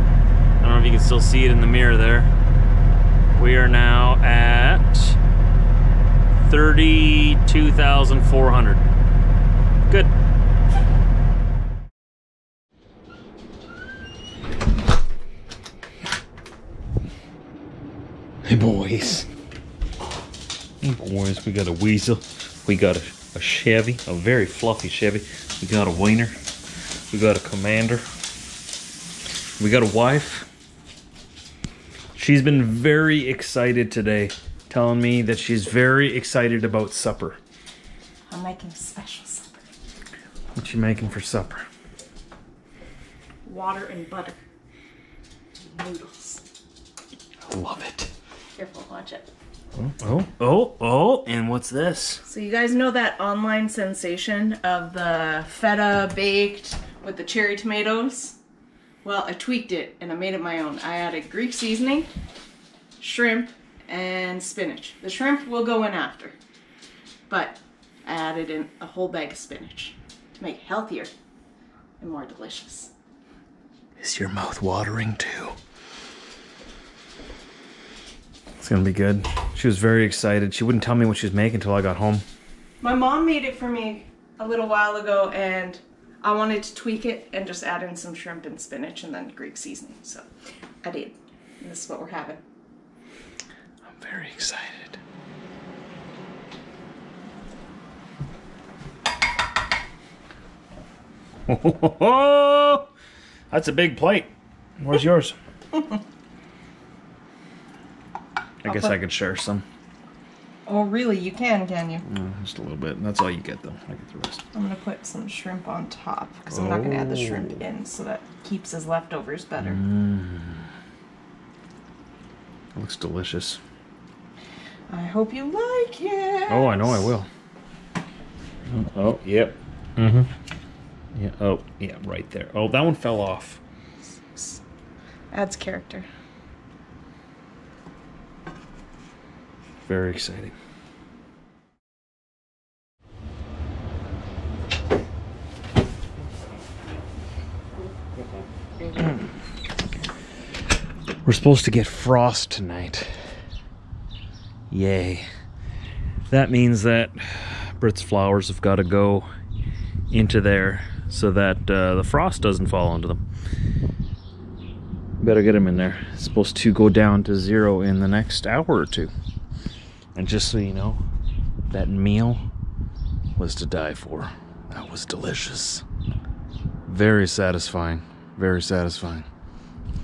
I don't know if you can still see it in the mirror there. We are now at 32,400. Hey boys. Hey boys, we got a weasel. We got a, a Chevy, a very fluffy Chevy. We got a wiener. We got a commander. We got a wife. She's been very excited today, telling me that she's very excited about supper. I'm making special supper. What you making for supper? Water and butter. Noodles. I love it. Careful, watch it. Oh, oh, oh, oh, and what's this? So you guys know that online sensation of the feta baked with the cherry tomatoes? Well, I tweaked it and I made it my own. I added Greek seasoning, shrimp, and spinach. The shrimp will go in after. But I added in a whole bag of spinach to make it healthier and more delicious. Is your mouth watering too? It's gonna be good. She was very excited. She wouldn't tell me what she was making until I got home. My mom made it for me a little while ago, and I wanted to tweak it and just add in some shrimp and spinach and then Greek seasoning. So I did. And this is what we're having. I'm very excited. That's a big plate. Where's yours? I guess put- I could share some. Oh, really? You can, can you? Uh, just a little bit. That's all you get, though. I get the rest. I'm gonna put some shrimp on top because I'm not gonna add the shrimp Oh. in, so that keeps his leftovers better. It looks delicious. I hope you like it. Oh, I know I will. Oh, yep. Mm-hmm. Yeah. Oh, yeah, right there. Oh, that one fell off. Adds character. Very exciting. We're supposed to get frost tonight. Yay. That means that Brit's flowers have got to go into there so that uh, the frost doesn't fall onto them. Better get them in there. It's supposed to go down to zero in the next hour or two. And just so you know, that meal was to die for. That was delicious. Very satisfying. Very satisfying.